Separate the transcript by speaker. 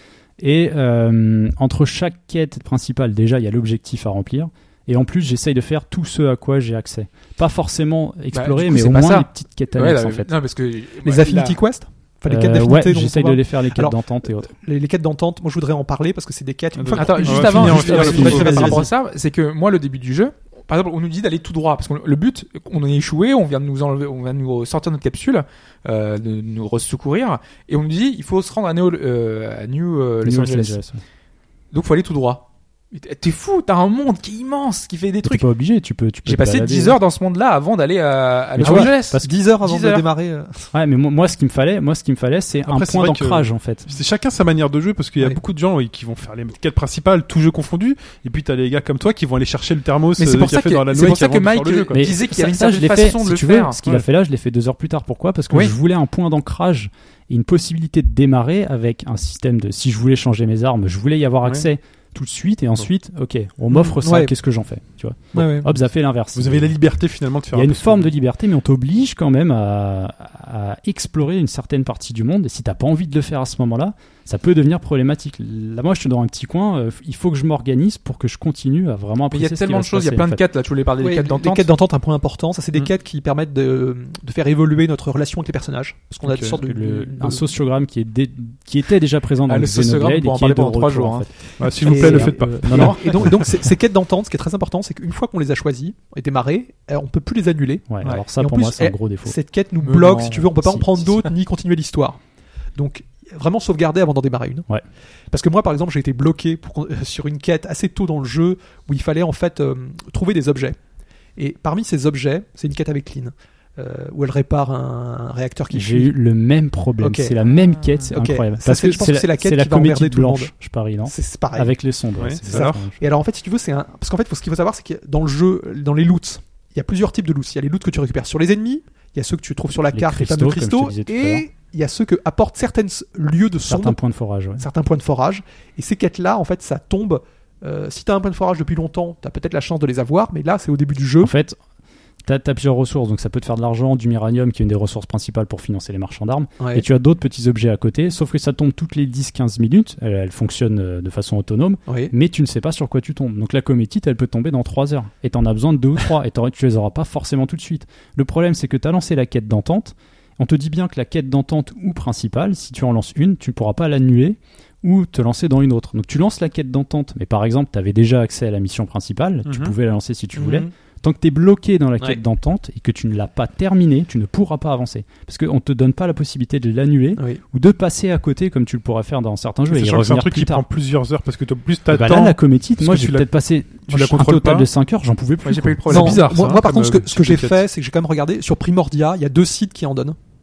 Speaker 1: et euh, entre chaque quête principale déjà il y a l'objectif à remplir et en plus j'essaye de faire tout ce à quoi j'ai accès pas forcément explorer
Speaker 2: Bah, du coup,
Speaker 1: mais
Speaker 2: c'est
Speaker 1: au
Speaker 2: pas
Speaker 1: moins
Speaker 2: ça.
Speaker 1: les petites quêtes
Speaker 2: Ouais,
Speaker 1: annexes
Speaker 2: là,
Speaker 1: en fait
Speaker 2: Non, parce que
Speaker 3: Les
Speaker 2: ouais,
Speaker 3: Affinity
Speaker 2: là-
Speaker 3: Quest Enfin, les quêtes
Speaker 1: Euh,
Speaker 3: d'affinité
Speaker 1: ouais,
Speaker 3: dont on
Speaker 1: j'essaye de
Speaker 3: parle.
Speaker 1: les faire les quêtes
Speaker 3: Alors,
Speaker 1: d'entente et autres
Speaker 2: euh,
Speaker 3: Les, les quêtes d'entente, moi je voudrais en parler parce que c'est des quêtes. Une
Speaker 1: Ah,
Speaker 3: fois
Speaker 1: bah,
Speaker 3: que-
Speaker 2: Attends,
Speaker 4: Ouais,
Speaker 2: juste
Speaker 4: finir,
Speaker 2: avant,
Speaker 4: finir,
Speaker 2: juste
Speaker 4: finir,
Speaker 2: avant,
Speaker 4: finir,
Speaker 2: juste
Speaker 3: finir,
Speaker 2: par
Speaker 3: vas-y,
Speaker 2: rapport à ça, c'est que moi, le début du jeu, par exemple, on nous dit d'aller tout droit, parce que le but, on est échoué, on vient de nous enlever, on vient de nous sortir de notre capsule, euh, de nous secourir, et on nous dit, il faut se rendre à New, euh, à New, euh, Los
Speaker 1: New Los
Speaker 2: Angeles.
Speaker 1: Angeles, ouais.
Speaker 2: Donc, faut aller tout droit. Mais t'es- T'es fou, t'as un monde qui est immense, qui fait des
Speaker 1: t'es
Speaker 2: trucs.
Speaker 1: pas obligé tu peux tu peux
Speaker 2: J'ai
Speaker 1: te
Speaker 2: passé
Speaker 1: balader.
Speaker 2: 10 heures dans ce monde-là avant d'aller à, à
Speaker 1: Mais
Speaker 2: Los
Speaker 1: tu vois,
Speaker 2: Angeles.
Speaker 1: parce que
Speaker 3: 10 heures avant
Speaker 2: 10 heures.
Speaker 3: de démarrer. euh,
Speaker 1: ouais mais moi, moi, ce qu'il me fallait moi ce qu'il me fallait c'est un
Speaker 4: Après, c'est
Speaker 1: point
Speaker 4: vrai que-
Speaker 1: d'ancrage en fait
Speaker 4: C'est chacun sa manière de jouer parce qu'il y a
Speaker 3: Oui.
Speaker 4: beaucoup de gens oui, qui vont faire les quêtes principales, tout jeu confondu, et puis t'as les gars comme toi qui vont aller chercher le thermos
Speaker 2: Mais
Speaker 4: euh,
Speaker 2: c'est
Speaker 4: de
Speaker 2: pour ça
Speaker 4: café
Speaker 2: que,
Speaker 4: dans la
Speaker 2: c'est
Speaker 4: Loire
Speaker 2: pour ça
Speaker 4: avant
Speaker 2: que
Speaker 4: de faire le
Speaker 2: Mike
Speaker 4: jeu, quoi.
Speaker 2: euh, disait qu'il y avait une
Speaker 1: ça, je
Speaker 2: certaine
Speaker 1: l'ai fait,
Speaker 2: façon
Speaker 1: si
Speaker 2: de le
Speaker 1: tu veux,
Speaker 2: faire.
Speaker 1: Ce qu'il a fait là, je l'ai fait deux heures plus tard. Pourquoi Parce que
Speaker 2: Oui.
Speaker 1: je voulais un point d'ancrage et une possibilité de démarrer avec un système de si je voulais changer mes armes, je voulais y avoir accès tout de suite et ensuite, ok, on m'offre ça,
Speaker 3: Ouais.
Speaker 1: qu'est-ce que j'en fais Tu vois
Speaker 3: Ouais, ouais.
Speaker 1: Hop, ça fait l'inverse.
Speaker 4: Vous avez la liberté finalement de faire.
Speaker 1: Il y a
Speaker 4: un
Speaker 1: une
Speaker 4: peu ce que
Speaker 1: forme
Speaker 4: vous
Speaker 1: de liberté, mais on t'oblige quand même à, à explorer une certaine partie du monde. Et si t'as pas envie de le faire à ce moment-là, ça peut devenir problématique. Là, moi, je suis dans un petit coin. euh, il faut que je m'organise pour que je continue à vraiment
Speaker 2: Mais il
Speaker 1: apprécier.
Speaker 2: y a
Speaker 1: ce qui
Speaker 2: tellement
Speaker 1: va
Speaker 2: de
Speaker 1: se
Speaker 2: choses, il y a
Speaker 1: passer,
Speaker 2: plein
Speaker 1: en
Speaker 2: de
Speaker 1: fait.
Speaker 2: quêtes, là, tu voulais parler
Speaker 3: Oui,
Speaker 2: des quêtes
Speaker 3: les
Speaker 2: d'entente.
Speaker 3: quêtes d'entente, un point important. Ça, c'est des
Speaker 2: Mm.
Speaker 3: quêtes qui permettent de, de faire évoluer notre relation avec les personnages. Parce qu'on a
Speaker 1: Donc,
Speaker 3: des sortes de.
Speaker 1: euh, le-
Speaker 3: de-
Speaker 1: un sociogramme qui, est dé- qui était déjà présent dans
Speaker 2: Ah,
Speaker 1: le
Speaker 2: le sociogramme,
Speaker 1: Xenoblade
Speaker 2: on
Speaker 1: et
Speaker 2: pourra en
Speaker 1: qui est
Speaker 2: parler
Speaker 1: de
Speaker 2: pendant trois
Speaker 1: retour,
Speaker 2: jours,
Speaker 1: en
Speaker 2: hein.
Speaker 1: fait.
Speaker 4: Ouais, Ah, S'il vous plaît,
Speaker 3: Et-
Speaker 4: le faites pas.
Speaker 1: Euh, non, non.
Speaker 3: Et donc, donc ces, ces quêtes d'entente, ce qui est très important, c'est qu'une fois qu'on les a choisies et démarrées, euh, on peut plus les annuler.
Speaker 1: Ouais,
Speaker 2: Ouais.
Speaker 1: alors ça
Speaker 3: Et en
Speaker 1: pour
Speaker 3: plus,
Speaker 1: moi c'est un
Speaker 3: elle-
Speaker 1: gros défaut.
Speaker 3: Cette quête nous
Speaker 2: Mais
Speaker 3: bloque,
Speaker 2: non.
Speaker 3: si tu veux, on peut pas
Speaker 1: Si,
Speaker 3: en prendre
Speaker 1: si.
Speaker 3: d'autres ni continuer l'histoire. Donc vraiment sauvegarder avant d'en démarrer une.
Speaker 1: Ouais.
Speaker 3: Parce que moi, par exemple, j'ai été bloqué pour- euh, sur une quête assez tôt dans le jeu où il fallait en fait euh, trouver des objets. Et parmi ces objets, c'est une quête avec Clean, euh, où elle répare un, un réacteur qui
Speaker 1: J'ai
Speaker 3: fuit.
Speaker 1: eu le même problème.
Speaker 3: Ok.
Speaker 1: C'est la même quête, c'est
Speaker 3: Ok.
Speaker 1: incroyable.
Speaker 3: Ça,
Speaker 1: Parce
Speaker 3: c'est-
Speaker 1: que
Speaker 3: je pense
Speaker 1: c'est
Speaker 3: que
Speaker 1: la,
Speaker 3: c'est la quête
Speaker 1: c'est la
Speaker 3: qui va emmerder
Speaker 1: comédie
Speaker 3: tout le monde.
Speaker 1: blanche, je parie, non
Speaker 3: C'est c'est pareil.
Speaker 1: Avec les sondes.
Speaker 4: Ouais,
Speaker 1: ouais,
Speaker 4: c'est
Speaker 1: c'est
Speaker 4: ça.
Speaker 1: ça.
Speaker 3: Et alors en fait, si tu veux, c'est un parce qu'en fait, ce qu'il faut savoir, c'est que dans le jeu, dans les loots, il y a plusieurs types de loots. Il y a les loots que tu récupères sur les ennemis, il y a ceux que tu trouves sur la
Speaker 1: Les
Speaker 3: carte,
Speaker 1: cristaux,
Speaker 3: les
Speaker 1: comme je te
Speaker 3: fameux cristaux,
Speaker 1: disais tout à l'heure.
Speaker 3: et il y a ceux que apportent certains lieux de
Speaker 1: Certains
Speaker 3: sonde,
Speaker 1: points de forage. ouais.
Speaker 3: certains points de forage. Et ces quêtes-là, en fait, ça tombe. euh, si t'as un point de forage depuis longtemps, t'as peut-être la chance de les avoir, mais là, c'est au début du jeu.
Speaker 1: En fait, t'as as plusieurs ressources, donc ça peut te faire de l'argent, du miranium qui est une des ressources principales pour financer les marchands d'armes.
Speaker 3: Ouais.
Speaker 1: Et tu as d'autres petits objets à côté, sauf que ça tombe toutes les 10-15 minutes. Elle, elle fonctionne euh, de façon autonome,
Speaker 3: Oui.
Speaker 1: mais tu ne sais pas sur quoi tu tombes. Donc la cométite, elle peut tomber dans 3 heures. Et t'en as besoin de 2 ou 3. Et t'aurais- tu les auras pas forcément tout de suite. Le problème, c'est que t'as lancé la quête d'entente. On te dit bien que la quête d'entente ou principale, si tu en lances une, tu ne pourras pas l'annuler ou te lancer dans une autre. Donc tu lances la quête d'entente, mais par exemple, tu avais déjà accès à la mission principale, tu
Speaker 4: Mhm.
Speaker 1: pouvais la lancer si tu voulais.
Speaker 3: Mhm.
Speaker 1: Tant que tu es bloqué dans la quête
Speaker 3: Ouais.
Speaker 1: d'entente et que tu ne l'as pas terminée, tu ne pourras pas avancer. Parce qu'on ne te donne pas la possibilité de l'annuler
Speaker 3: Oui.
Speaker 1: ou de passer à côté comme tu le pourrais faire dans certains jeux et y
Speaker 4: Sachant que c'est un
Speaker 1: revenir
Speaker 4: truc
Speaker 1: plus
Speaker 4: qui
Speaker 1: tard.
Speaker 4: prend plusieurs heures parce que t'as- plus
Speaker 1: Bah là,
Speaker 4: t'attends.
Speaker 1: la cométite,
Speaker 4: Parce
Speaker 1: moi
Speaker 4: que
Speaker 1: j'ai
Speaker 4: tu Eh ben la-
Speaker 1: peut-être
Speaker 4: tu
Speaker 1: passé moi,
Speaker 4: la
Speaker 1: j'ai un
Speaker 4: contrôles
Speaker 1: total
Speaker 4: pas.
Speaker 1: de 5 heures, j'en pouvais plus.
Speaker 2: Ouais, j'ai
Speaker 1: quoi.
Speaker 2: pas eu le problème.
Speaker 3: Non,
Speaker 4: C'est bizarre,
Speaker 3: Moi,
Speaker 4: ça,
Speaker 3: moi, par
Speaker 4: comme,
Speaker 3: contre, ce
Speaker 4: euh,
Speaker 3: que, ce que
Speaker 4: type de
Speaker 3: j'ai
Speaker 4: quête.
Speaker 3: fait, c'est que j'ai quand même regardé sur Primordia, il y a deux sites qui en donnent